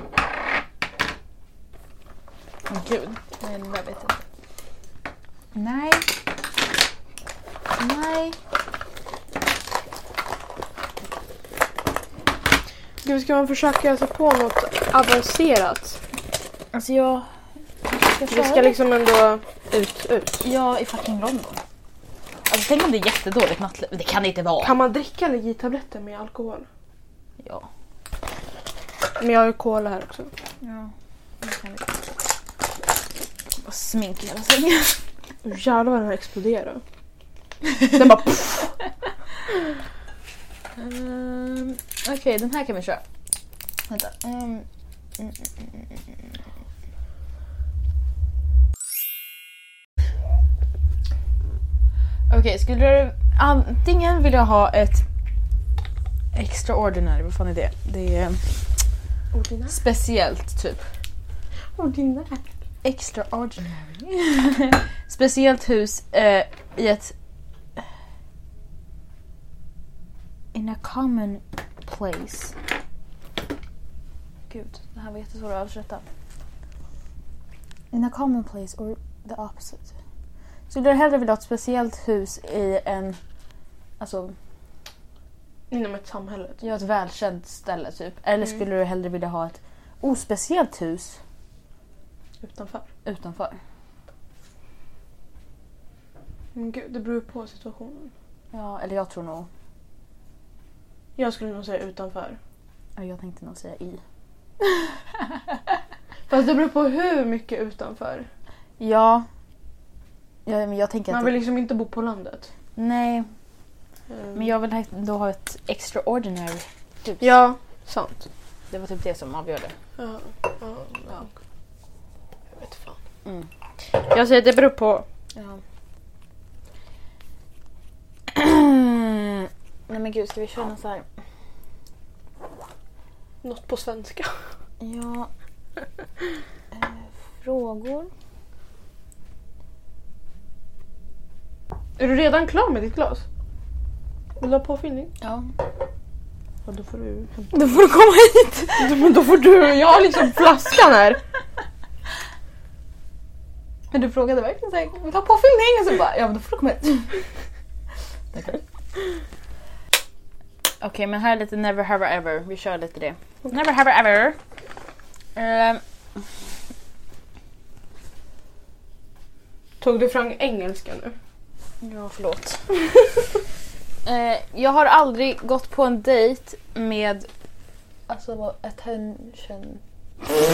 Åh, Gud. Nej, det där vet jag inte. Nej. Nej. Gud, ska man försöka sig på något avancerat? Alltså jag... Ska Vi ska liksom ändå ut, ut. Ja, i fucking London. Alltså tänk om det är jättedåligt nattliv. Det kan det inte vara. Kan man dricka allergitabletter med alkohol? Ja. Men jag har ju cola här också. Ja. Och smink i hela sängen. Jävlar vad den här exploderar. Den bara pff, Ehm, Okej, den här kan vi köra. Vänta. Ehm, mm, mm, mm, mm, mm. Okej, skulle du... Antingen vill jag ha ett extraordinary, vad fan är det? Det är ordinär. speciellt typ. Ordinär. Extraordinary. Speciellt hus eh, i ett... In a common place. Gud, det här var jättesvårt att översätta. In a common place or the opposite. Skulle du hellre vilja ha ett speciellt hus i en... Alltså, Inom ett samhälle. typ. ja, ett välkänt ställe typ. Eller skulle du hellre vilja ha ett ospeciellt hus Utanför. utanför? Men gud, det beror ju på situationen. Ja, eller jag tror nog... Jag skulle nog säga utanför. ja, Jag tänkte nog säga i. Fast det beror på hur mycket utanför. Ja. ja men jag tänker att... Man vill liksom inte bo på landet. Nej, Mm. men jag vill då ha ett extraordinary hus. Ja, sant. Det var typ det som avgjorde. Ja, ja, ja. Jag vet fan. Mm. Jag säger det beror på. Ja. Nej men gud, ska vi köra någon så här? Något på svenska. Ja. Eh, frågor? Är du redan klar med ditt glas? Vill du ha påfyllning? Ja. Ja, då får du hämta. Då får du komma hit! Men då får du, jag har liksom flaskan här. Men du frågade verkligen såhär, vill du ha påfyllning? Och så bara, ja men då får du komma hit. Okej men här är lite never have ever. Vi kör lite det. Never have ever. Ehm, Tog du fram engelska nu? Ja, förlåt. eh, jag har aldrig gått på en dejt med... Alltså vad- attention...